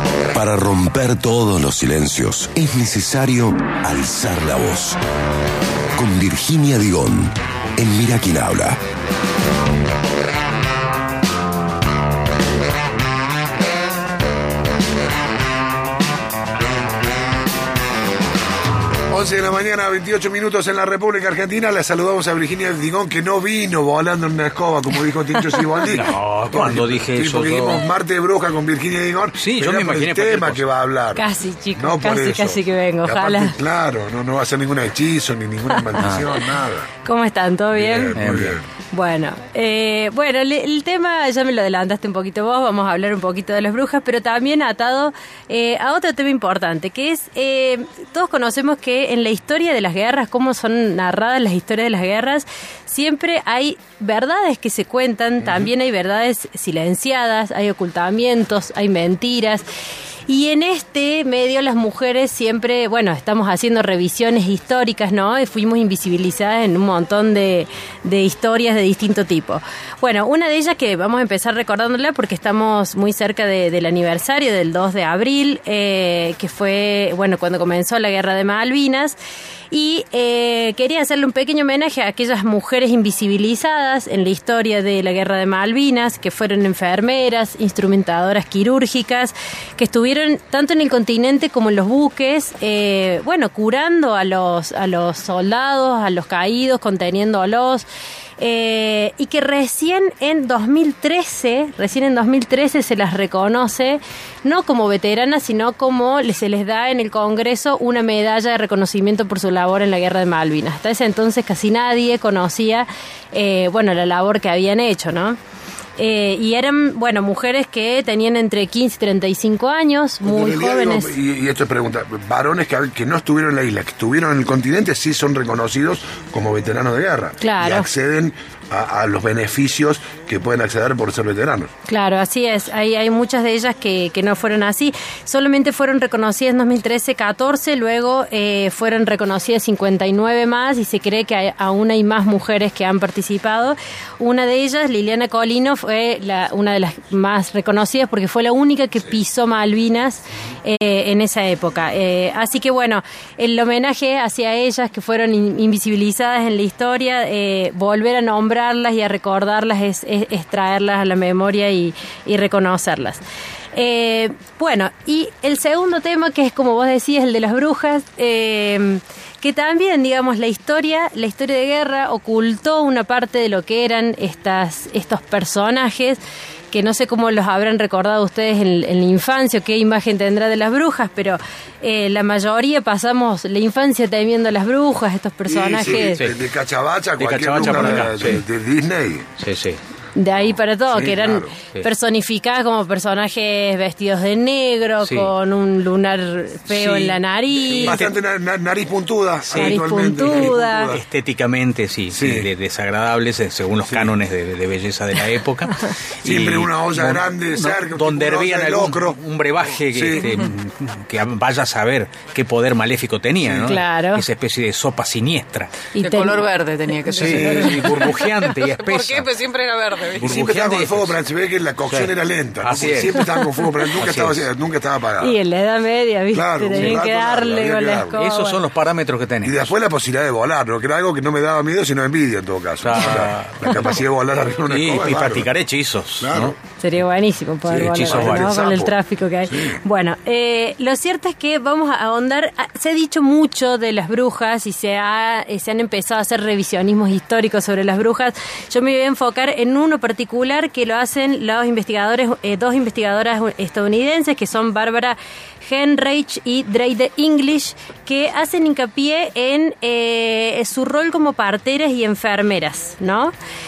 Para romper todos los silencios es necesario alzar la voz. Con Virginia Digón, en Mira quién habla. 11 de la mañana, 28 minutos en la República Argentina. Le saludamos a Virginia Digón, que no vino volando en una escoba, como dijo Tincho Siboldi. no, cuando dije sí, eso. Porque dijimos Marte de Bruja con Virginia Digón. Sí, yo me imaginé el tema que va a hablar. Casi, chicos, No casi, eso. casi que vengo, Y aparte, ojalá. claro, no, no va a ser ningún hechizo, ni ninguna maldición, nada. ¿Cómo están? ¿Todo bien? muy bien. Bueno, eh, bueno, le- el tema ya me lo adelantaste un poquito vos, vamos a hablar un poquito de las brujas, pero también atado eh, a otro tema importante, que es, eh, todos conocemos que en la historia de las guerras, cómo son narradas las historias de las guerras, siempre hay verdades que se cuentan, también hay verdades silenciadas, hay ocultamientos, hay mentiras. Y en este medio las mujeres siempre, bueno, estamos haciendo revisiones históricas, ¿no? Y fuimos invisibilizadas en un montón de, de historias de distinto tipo. Bueno, una de ellas que vamos a empezar recordándola porque estamos muy cerca de- del aniversario del 2 de abril, eh, que fue, bueno, cuando comenzó la guerra de Malvinas. Y eh, quería hacerle un pequeño homenaje a aquellas mujeres invisibilizadas en la historia de la guerra de Malvinas, que fueron enfermeras, instrumentadoras quirúrgicas, que estuvieron tanto en el continente como en los buques, eh, bueno, curando a los, a los soldados, a los caídos, conteniéndolos. Eh, y que recién en 2013, recién en 2013 se las reconoce, no como veteranas, sino como se les da en el Congreso una medalla de reconocimiento por su labor en la guerra de Malvinas. Hasta ese entonces casi nadie conocía, eh, bueno, la labor que habían hecho, ¿no? Eh, y eran, bueno, mujeres que tenían entre 15 y 35 años, muy jóvenes. digo, y, y esto es pregunta, varones que, que no estuvieron en la isla, que estuvieron en el continente, sí son reconocidos como veteranos de guerra. Claro. Y acceden a, a los beneficios que pueden acceder por ser veteranos. Claro, así es. Hay, hay muchas de ellas que, que no fueron así. Solamente fueron reconocidas en 2013 14, luego eh, fueron reconocidas 59 más y se cree que hay- aún hay más mujeres que han participado. Una de ellas, Liliana Colino, fue la, una de las más reconocidas porque fue la única que pisó Malvinas eh, en esa época. Eh, así que bueno, el homenaje hacia ellas que fueron in- invisibilizadas en la historia, eh, volver a nombrarlas y a recordarlas es, es- traerlas a la memoria y, y reconocerlas. Bueno, y el segundo tema, que es como vos decías, el de las brujas, que también, digamos, la historia, la historia de guerra ocultó una parte de lo que eran estas, estos personajes que no sé cómo los habrán recordado ustedes en, en la infancia, o qué imagen tendrá de las brujas, pero eh, la mayoría pasamos la infancia temiendo a las brujas, estos personajes Sí, sí, De, de Cachabacha, De cualquier Cachabacha bruja para acá, de, sí. de Disney. Sí, sí. De ahí para todo, Sí, que eran claro, sí. personificadas como personajes vestidos de negro, Sí. con un lunar feo Sí. en la nariz. Bastante na- na- nariz puntuda. Nariz habitualmente, puntuda. nariz Estéticamente, sí, sí, Sí. de- desagradables eh, según los cánones de, de belleza de la época. Siempre Y una olla don- grande, no, cerca, donde hervían algún locro. un brebaje que, este, que vaya a saber qué poder maléfico tenía, ¿no? Claro. Esa especie de sopa siniestra. Y de ten- color verde tenía que Sí, ser. sí, burbujeante y espesa. ¿Por qué? Pues siempre era verde. Y siempre estaba con el fuego y- prendido. Se ve que la cocción Sí. era lenta. Siempre estaban con fuego prendido. Nunca Así estaba, es. nunca estaba apagada. Y en la Edad Media, ¿viste? Claro, un Tenían que darle con la escoba. Esos son los parámetros que Y tenemos. después la posibilidad de volar, ¿no? que era algo que no me daba miedo, sino envidia en todo caso. O sea, la capacidad de volar arriba de una Y, escoba y practicar hechizos. Claro. ¿no? Sería buenísimo poder Sí, volar, hechizos ¿no? varios. con el tráfico que hay. Bueno, eh, lo cierto es que vamos a ahondar. ah, Se ha dicho mucho de las brujas y se, ha, eh, se han empezado a hacer revisionismos históricos sobre las brujas. Yo me voy a enfocar en uno particular que lo hacen los investigadores, eh, dos investigadoras estadounidenses que son Bárbara Henrich y Dreide English, que hacen hincapié en eh, su rol como parteras y enfermeras, ¿no?